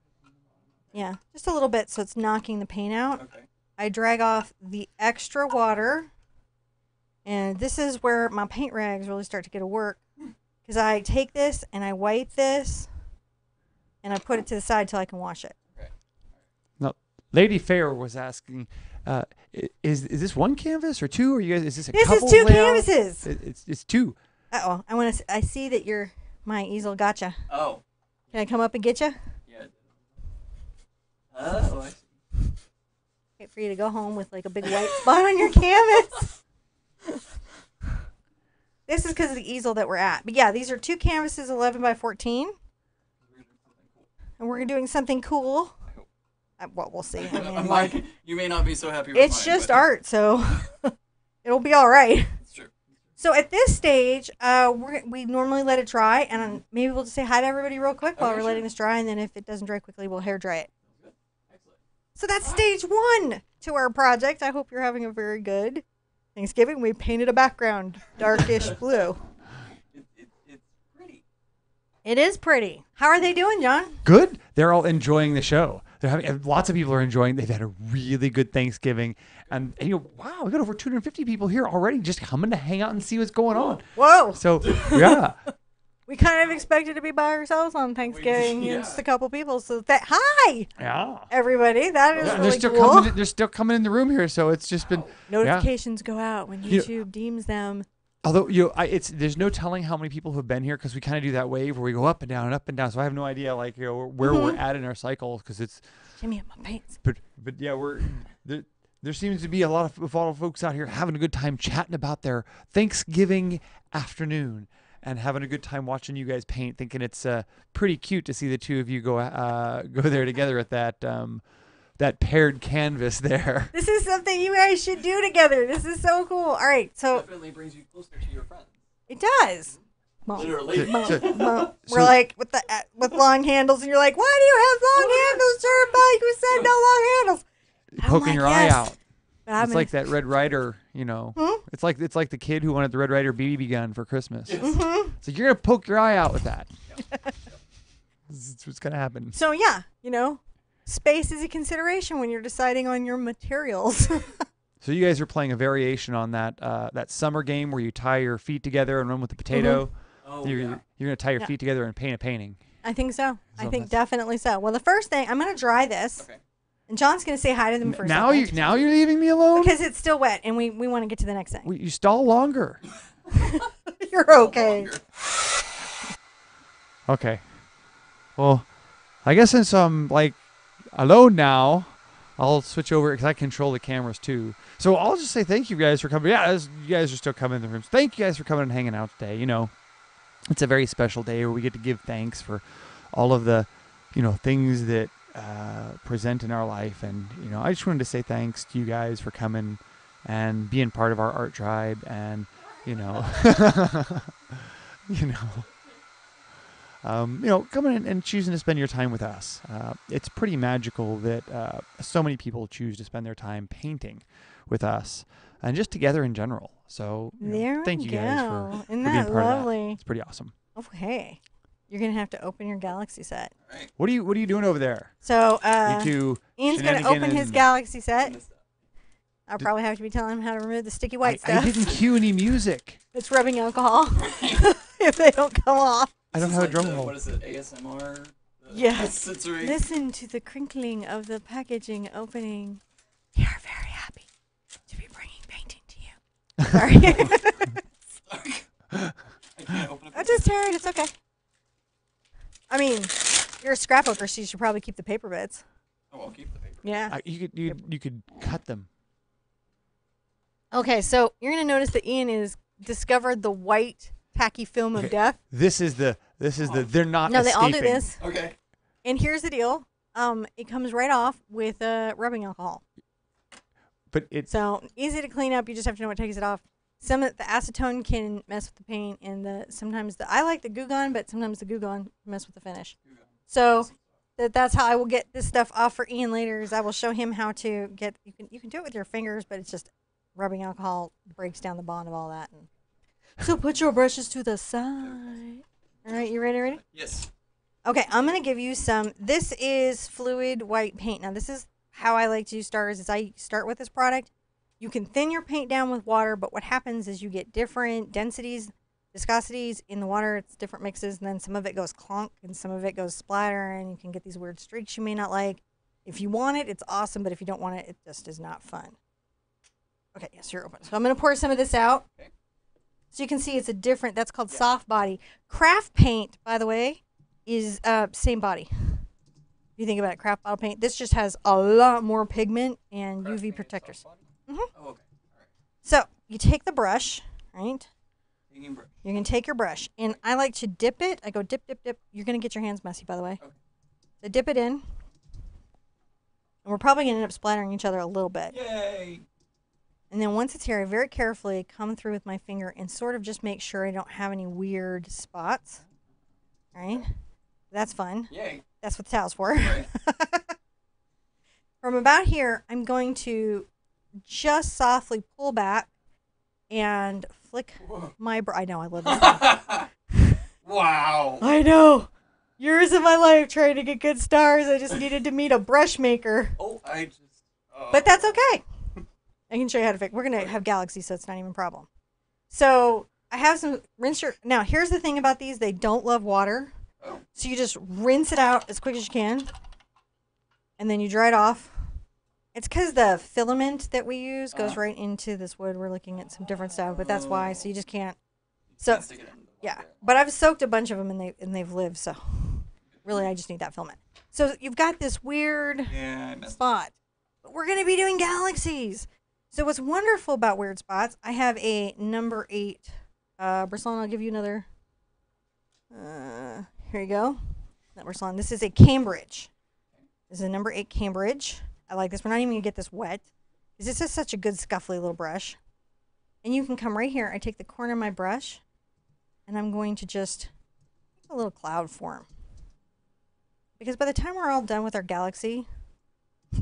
Yeah, just a little bit, so it's knocking the paint out. Okay. I drag off the extra water, and this is where my paint rags really start to get to work. Because I take this and I wipe this, and I put it to the side till I can wash it. Okay. No. Lady Fair was asking, uh, is is this one canvas or two? Or you guys? Is this a This is couple two layout? canvases. It- It's it's two. Uh oh, I want to. I see that you're my easel. Gotcha. Oh. Can I come up and get you? Yeah. Oh, I see. Wait for you to go home with like a big white spot on your canvas. this is because of the easel that we're at. But yeah, these are two canvases, 11 by 14, and we're doing something cool. Uh, well, we'll see. I mean, I'm like, like, you may not be so happy with it's mine, just but art, so it'll be all right. It's true. So at this stage, uh, we're, we normally let it dry, and maybe we'll just say hi to everybody real quick while Okay, we're sure. letting this dry, and then if it doesn't dry quickly, we'll hair dry it. So that's stage one to our project. I hope you're having a very good Thanksgiving. We painted a background darkish blue. It, it, it's pretty. It is pretty. How are they doing, John? Good. They're all enjoying the show. They're having lots of people are enjoying. They've had a really good Thanksgiving, and, and you know, wow, we got over 250 people here already, just coming to hang out and see what's going on. Whoa! So yeah, We kind of expected to be by ourselves on Thanksgiving. yeah. Just a couple people. So that hi yeah. everybody. That is Yeah, really they're still cool. coming. They're still coming in the room here, so it's just been. Notifications go out when You- YouTube deems them. Although you know, I, it's there's no telling how many people have been here because we kind of do that wave where we go up and down and up and down. So I have no idea like you know where we're at in our cycle because it's Jimmy up my pants. but but yeah we're there. There seems to be a lot of, a lot of folks out here having a good time chatting about their Thanksgiving afternoon and having a good time watching you guys paint. Thinking it's uh, pretty cute to see the two of you go uh, go there together at that um, that paired canvas there. This is something you guys should do together. This is so cool. All right, so Definitely brings you closer to your friends. it does. Bump, Literally. bump, So- We're like with the uh, with long handles, and you're like, "Why do you have long handles, Turnpike? You said no long handles." I'm Poking like, your "Yes." eye out. But I'm It's in- like that Red Ryder, you know. Hmm? It's like it's like the kid who wanted the Red Ryder BB gun for Christmas. Mhm. So you're gonna poke your eye out with that. this is what's gonna happen. So yeah, you know, space is a consideration when you're deciding on your materials. So you guys are playing a variation on that uh, that summer game where you tie your feet together and run with the potato. Oh, You're, yeah. you're gonna tie your Yeah. feet together and paint a painting. I think so. I think definitely so. Well, the first thing I'm gonna dry this, Okay. and John's gonna say hi to them N- first. now you now you're leaving me alone. because it's still wet, and we we want to get to the next thing. Well, you stall longer. You're okay. Longer. Okay. Well, I guess since I'm like alone now, I'll switch over because I control the cameras too. So I'll just say thank you guys for coming. Yeah, as you guys are still coming in the rooms. Thank you guys for coming and hanging out today. You know, it's a very special day where we get to give thanks for all of the, you know, things that uh, present in our life. And you know, I just wanted to say thanks to you guys for coming and being part of our art tribe. And you know, you know um, you know, coming in and choosing to spend your time with us. Uh, it's pretty magical that uh, so many people choose to spend their time painting with us and just together in general. So, you know, thank you go. guys for, Isn't for being that part of that. It's pretty awesome. Okay. You're gonna have to open your galaxy set. Right. What are you What are you doing over there? So uh, you. Ian's gonna open his galaxy set. I'll probably have to be telling him how to remove the sticky I, white I stuff. didn't cue any music. It's rubbing alcohol if they don't come off. I don't have is a like drum the- roll. What is it? ASMR? Yes. sensory- Listen to the crinkling of the packaging opening. We are very happy to be bringing painting to you. Sorry. I just tear it. It's okay. I mean, you're a scrapbooker, so you should probably keep the paper bits. Oh, I'll keep the paper. Yeah. Uh, you could you, you could cut them. Okay, so you're gonna notice that Ian is discovered the white tacky film of Okay. death. This is the this is the they're not No, they all do escaping. this. Okay. And here's the deal. Um, it comes right off with uh, rubbing alcohol. But it's So easy to clean up. You just have to know what takes it off. Some of the acetone can mess with the paint, and the sometimes the I like the Goo Gone, but sometimes the Goo Gone mess with the finish. So that that's how I will get this stuff off for Ian later. Is I will show him how to get you can you can do it with your fingers, but it's just rubbing alcohol breaks down the bond of all that. And so put your brushes to the side. All right, you ready? Ready? Yes. Okay, I'm gonna give you some. This is fluid white paint. Now, this is how I like to use stars. Is I start with this product. You can thin your paint down with water, but what happens is you get different densities, viscosities in the water. It's different mixes, and then some of it goes clunk, and some of it goes splatter, and you can get these weird streaks you may not like. If you want it, it's awesome, but if you don't want it, it just is not fun. Okay, yes, you're open. So I'm gonna pour some of this out. Okay. So you can see it's a different. That's called soft body. Craft paint, by the way, is uh, same body. If you think about it, craft bottle paint. This just has a lot more pigment and Craft UV protectors. soft Mhm. Oh, okay. All right. So you take the brush, right? You're gonna take your brush, and I like to dip it. I go dip, dip, dip. You're gonna get your hands messy, by the way. Okay. So dip it in, and we're probably gonna end up splattering each other a little bit. Yay! And then once it's here, I very carefully come through with my finger and sort of just make sure I don't have any weird spots. Right? That's fun. Yay! That's what the towel's for. Right. From about here, I'm going to just softly pull back and flick Whoa. my br- I know I love that. wow. I know. Years of my life trying to get good stars. I just needed to meet a brush maker. Oh, I just. But that's okay. I can show you how to fix. We're gonna have Galaxy, so it's not even a problem. So I have some rinse your. Now here's the thing about these: they don't love water, Oh. so you just rinse it out as quick as you can, and then you dry it off. It's because the filament that we use goes Uh-huh. right into this wood. We're looking at some different stuff, but that's why. So you just can't. So Can't stick it in the yeah, but I've soaked a bunch of them and they and they've lived. So really, I just need that filament. So you've got this weird Yeah, spot. But we're going to be doing galaxies. So what's wonderful about weird spots, I have a number eight. Uh, Bristlon, I'll give you another. Uh, here you go. That Bristlon. This is a Cambridge. This is a number eight Cambridge. I like this. We're not even going to get this wet. This is such a good scuffly little brush. And you can come right here. I take the corner of my brush. And I'm going to just a little cloud form. Because by the time we're all done with our galaxy,